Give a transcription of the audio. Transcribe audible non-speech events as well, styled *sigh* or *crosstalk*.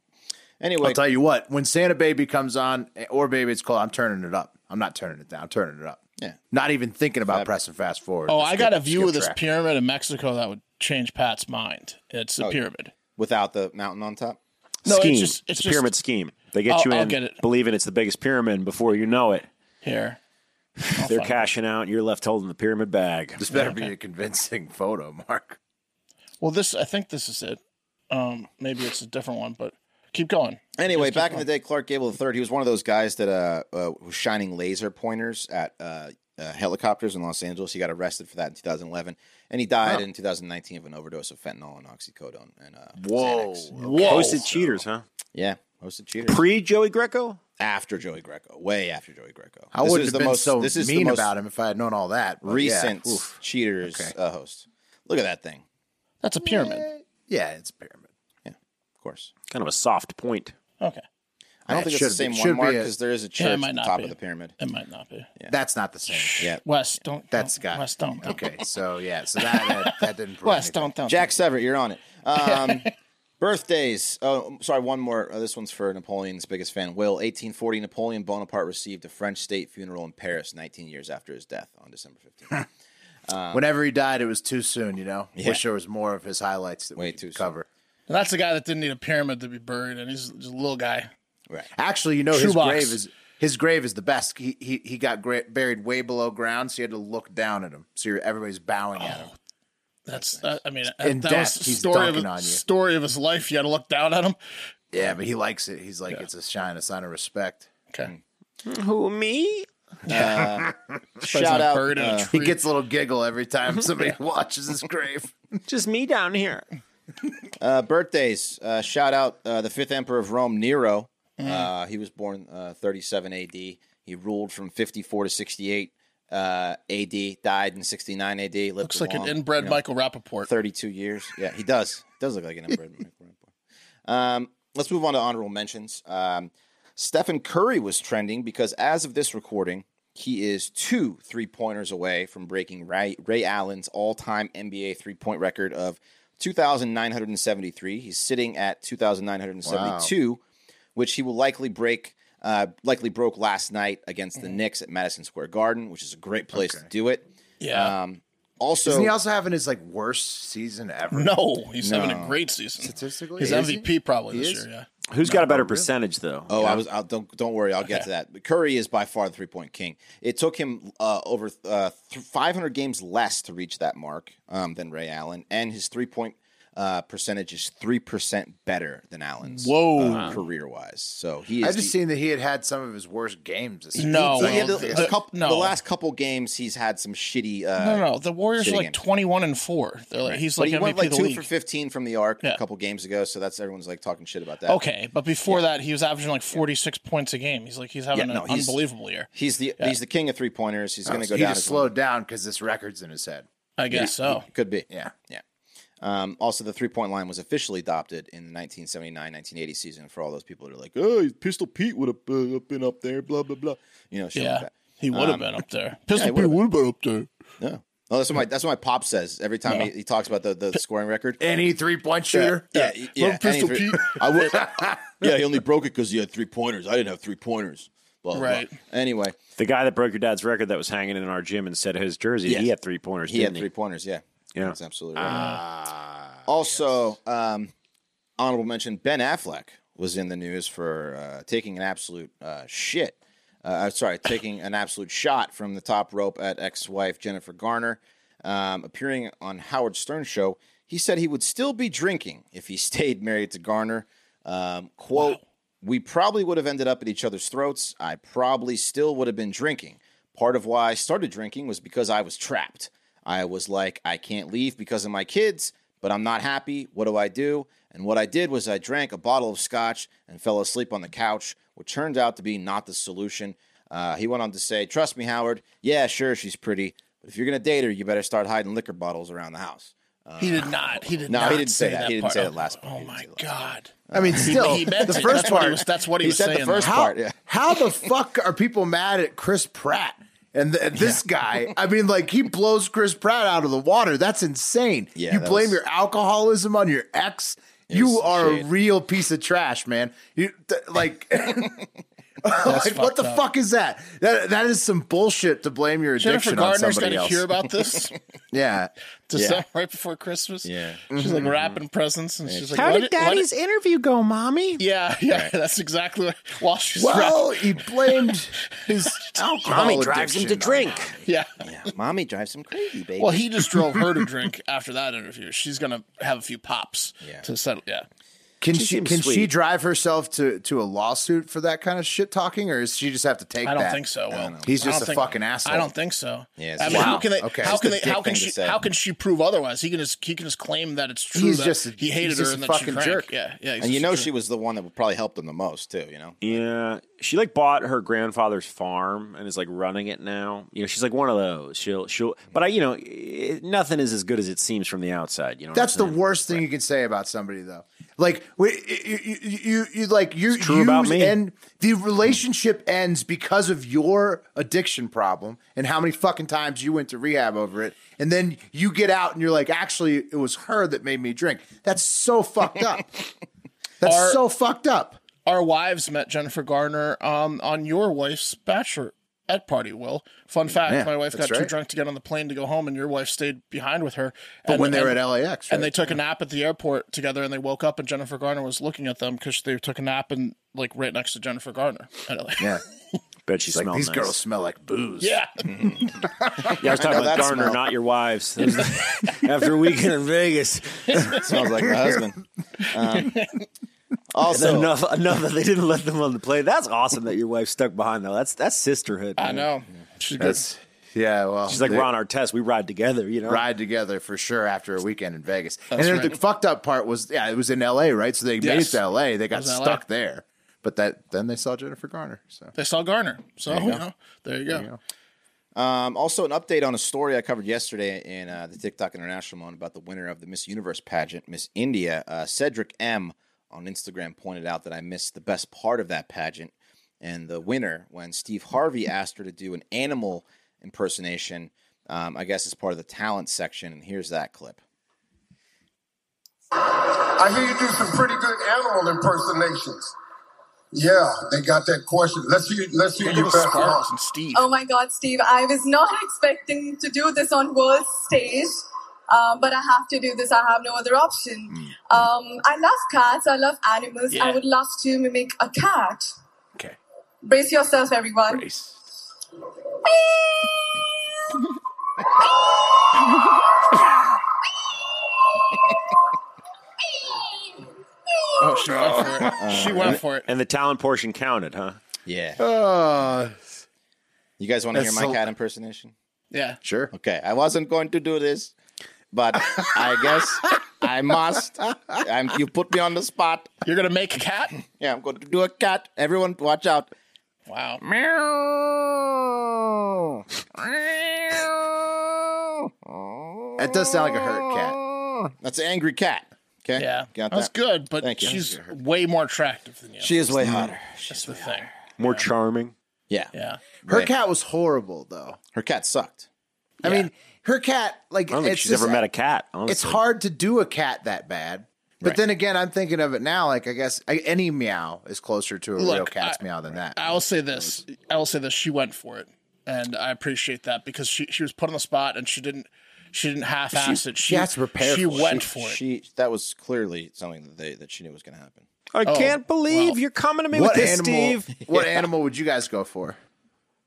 Anyway, I'll tell you what, when Santa Baby comes on, or Baby It's Cold, I'm turning it up. I'm not turning it down. I'm turning it up. Yeah. Not even thinking about pressing fast forward. Oh, Just I skip- got a view skip of this track. Oh, pyramid in Mexico that would change Pat's mind. It's a pyramid. without the mountain on top. No, it's scheme. It's, just- it's a just- pyramid scheme. They get I'll- you I'll in get it. believing it's the biggest pyramid and before you know it. *sighs* Here, They're cashing out. and You're left holding the pyramid bag. This better be a convincing photo, Mark. Well, this I think this is it. Um, maybe it's a different one, but keep going. Anyway, back in the day, Clark Gable III, he was one of those guys that uh, uh, was shining laser pointers at uh, uh, helicopters in Los Angeles. He got arrested for that in 2011, and he died in 2019 of an overdose of fentanyl and oxycodone. And uh, Xanax. Whoa. Posted cheaters, huh? yeah, hosted cheaters Pre Joey Greco? after Joey Greco, way after Joey Greco. I This would is have the been most- so this is the mean most about him if I had known all that. but yeah, Recent oof. cheaters uh, host. Look at that thing. That's a pyramid. Yeah, it's a pyramid. Of course. Kind of a soft point. Okay. I Yeah, don't it think it's the should same be- one, should Mark, be a- because there is a it church might at the not top be. of the pyramid. It might not be. That's not the same. Yeah. West, don't. That's don't- got- West, don't. don't. Okay, so yeah, so that that, that *laughs* didn't. prove West, anything. don't. don't. Jack Sever, you're on it. *laughs* Um, birthdays. Oh, sorry, one more. Uh, this one's for Napoleon's biggest fan, Will. 1840, Napoleon Bonaparte received a French state funeral in Paris 19 years after his death on December 15th. Whenever he died, it was too soon. You know, wish there was more of his highlights that Way we could too soon. cover. And that's the guy that didn't need a pyramid to be buried, and he's just a little guy. Actually, you know, his Shoebox. grave is his grave is the best. He he he got gra- buried way below ground, so you had to look down at him. So you're, everybody's bowing at Oh, him. That's. that- I mean, In that death, was the he's story of dunking on you. his, story of his life. You got to look down at him. Yeah, but he likes it. He's like, it's a shine, a sign of respect. Okay. Who me? Shout out. Buried in uh, a He tree. gets a little giggle every *laughs* time somebody watches his grave. Just me down here. Uh, birthdays. Uh, shout out uh, the fifth emperor of Rome, Nero. Uh, he was born uh, 37 AD. He ruled from 54 to 68 uh, AD. Died in 69 AD. Lived Looks like an long, inbred you know, Michael Rappaport. 32 years. Yeah, he does. Does look *laughs* like an inbred. Michael Rapaport. um, let's move on to honorable mentions. Um, Stephen Curry was trending because as of this recording, he is two three pointers away from breaking Ray, Ray Allen's all time NBA three point record of 2,973. He's sitting at 2,972, which he will likely break. Uh, likely broke last night against Mm-hmm. the Knicks at Madison Square Garden, which is a great place to do it. Yeah. Um, also, Isn't he also having his like worst season ever? no, he's having a great season. Statistically, He's is he? MVP probably this is? year. Yeah. Who's got a better percentage though? Oh, I was. I'll, don't don't worry. I'll get to that. Curry is by far the three point king. It took him uh, over uh, th- 500 games less to reach that mark um, than Ray Allen, and his three point uh, percentage is three percent better than Allen's. Whoa. career wise, so he is. I just the, seen that he had had some of his worst games. This season. No. he had Well, the, the- a couple, no. the last couple games he's had some shitty. Uh, No, no, the Warriors are shitty like games. twenty-one and four. They're like he's But like he MVP went like of two the league. for 15 from the arc Yeah. a couple games ago, so that's everyone's like talking shit about that. Okay, but before that, he was averaging like forty-six points a game. He's like he's having Yeah, no, an he's- unbelievable year. he's the he's the king of three pointers. Oh, He's going to So go he down. just as one- slowed down because this record's in his head. I guess so. Could be. Yeah, Yeah. Um, also, the three point line was officially adopted in the 1979 1980 season for all those people that are like, oh, Pistol Pete would have uh, been up there, blah, blah, blah. You know, shit like Yeah, that. Um, he would have been up there. Pistol Pete would've would have been up there. Yeah. Oh, that's what my that's what my pop says every time he, he talks about the, the scoring record. any three point shooter. yeah, yeah, yeah, Little Pistol any three- Pete. I *laughs* would, *laughs* yeah, he only broke it because he had three pointers. I didn't have three pointers. Blah, blah, Right. Blah. Anyway, The guy that broke your dad's record that was hanging in our gym instead of his jersey, Yeah. he Ah, had three pointers. he had didn't three pointers. Yeah, Yeah. that's absolutely right. also, um, honorable mention: Ben Affleck was in the news for uh, taking an absolute uh, shit. Uh, *coughs* I'm sorry, taking an absolute shot from the top rope at ex-wife Jennifer Garner. Um, appearing on Howard Stern's show, he said he would still be drinking if he *laughs* stayed married to Garner. Um, quote: We probably would have ended up at each other's throats. I probably still would have been drinking. Part of why I started drinking was because I was trapped. I was like, I can't leave because of my kids, but I'm not happy. What do I do? And what I did was I drank a bottle of scotch and fell asleep on the couch, which turned out to be not the solution. Uh, he went on to say, Trust me, Howard. Yeah, sure, she's pretty. But if you're going to date her, you better start hiding liquor bottles around the house. He did not. He did No, he not. didn't say that. He didn't part. say that last part. Oh He didn't my say that god. I *laughs* mean, still He meant the it. first that's What he part. was, that's what he, He was said the saying. first though. how, part, yeah. how the fuck are people mad at Chris Pratt and th- this guy? I mean, like he blows Chris Pratt out of the water. That's insane. Yeah, you that blame was- your alcoholism on your ex. You was are shade. a real piece of trash, man. You th- like. like, what the fucked up. fuck is that? That that is some bullshit to blame your Jennifer addiction on Gardner's got somebody to else. hear about *laughs* this *laughs* yeah, to Yeah. some- right before Christmas. Yeah. she's like Mm-hmm. wrapping presents, and she's like, How "Why did why daddy's interview go, mommy? Yeah, *laughs* yeah, that's exactly what, while she's wrapping. Well, he blamed *laughs* his alcohol addiction on Yeah. Yeah, *laughs* Mommy drives him crazy, baby. *laughs* Well, he just drove her to drink after that interview. She's gonna have a few pops Yeah. to settle. Yeah, Can she, She seems can she sweet. drive herself to, to a lawsuit for that kind of shit talking, or does she just have to take? I don't that? think so. Will. He's I don't just a think- fucking asshole. I don't think so. Yeah, it's I just- mean, how Wow. can they? Okay. How Just can a they? How dick can thing to she? say. How can she prove otherwise? He can just he can just claim that it's true. He's that just a- he hated he's her just and a that she fucking drank. jerk. Yeah, yeah. he's And *laughs* you just know a she jerk. was the one that probably helped him the most too. You know, Yeah, she like bought her grandfather's farm and is like running it now. You know, she's like one of those. She'll she'll, but I, you know, it, nothing is as good as it seems from the outside. You know, what That's I'm the saying? worst thing you can say about somebody, though. Like we, you, you, you, you like you. true about you me. And the relationship ends because of your addiction problem and how many fucking times you went to rehab over it, and then you get out and you're like, actually, it was her that made me drink. That's so fucked up. *laughs* That's Are- so fucked up. Our wives met Jennifer Garner um, on your wife's bachelor at party. Will fun fact: Yeah, my wife that's got too right. drunk to get on the plane to go home, and your wife stayed behind with her. But And- when they were at and- LAX, and they right? took a nap at the airport together, and they woke up, and Jennifer Garner was looking at them because they took a nap and like right next to Jennifer Garner. *laughs* At *laughs* LA. yeah, Bet she smells these nice. girls smell like booze. yeah. Yeah, I was talking know about that Garner, smell. not your wives. *laughs* After a weekend in Vegas, smells like her husband. Um, also, enough enough that they didn't let them on the plane. That's awesome that your wife stuck behind though. That's that's sisterhood. I man. know. She's good. That's yeah. Well, She's like they- Ron Artest. We ride together. You know, ride together for sure after a weekend in Vegas. and then right. the fucked up part was yeah, it was in LA, right? So they made it Yes. to LA. They got was LA. stuck there. But that then they saw Jennifer Garner. So They saw Garner. So, you, know, there you go. um, also an update on a story I covered yesterday in uh, the TikTok International one about the winner of the Miss Universe pageant, Miss India, uh, Cedric M. On Instagram, pointed out that I missed the best part of that pageant and the winner when Steve Harvey asked her to do an animal impersonation. Um, I guess as part of the talent section, and here's that clip. I hear you do some pretty good animal impersonations. Yeah, they got that question. Let's hear, let's hear Look your at the best one. sparkles and Steve. Oh my God, Steve, I was not expecting to do this on world stage, um, but I have to do this. I have no other option. Um, I love cats. I love animals. Yeah. I would love to mimic a cat. okay, Brace yourself, everyone. Grace. Oh, she went for it. she went for it. And the talent portion counted, huh? Yeah, Uh, you guys want to hear That's my so- cat impersonation? Yeah. sure. Okay, I wasn't going to do this, but I guess I must. I'm, you put me on the spot. You're going to make a cat? Yeah, I'm going to do a cat. Everyone, watch out. Wow. Meow. That does sound like a hurt cat. That's an angry cat. Okay, Yeah. got that. That's good, but Thank you. she's way more attractive than you. She is way hotter. That's the thing. More charming. Yeah, Yeah. Her Right. cat was horrible though. her cat sucked. I mean, her cat like I don't think it's she's just- ever met a cat. Honestly. It's hard to do a cat that bad. But Right. then again, I'm thinking of it now. Like I guess I, any meow is closer to a real Look, cat's I- meow than that. I will say this. I will say this. She went for it. And I appreciate that because she, she was put on the spot and she didn't she didn't half ass it. She, has to prepare she for it. went for it. She that was clearly something that they that she knew was going to happen. I can't believe Oh, well. you're coming to me what with this, animal? Steve. *laughs* What animal would you guys go for?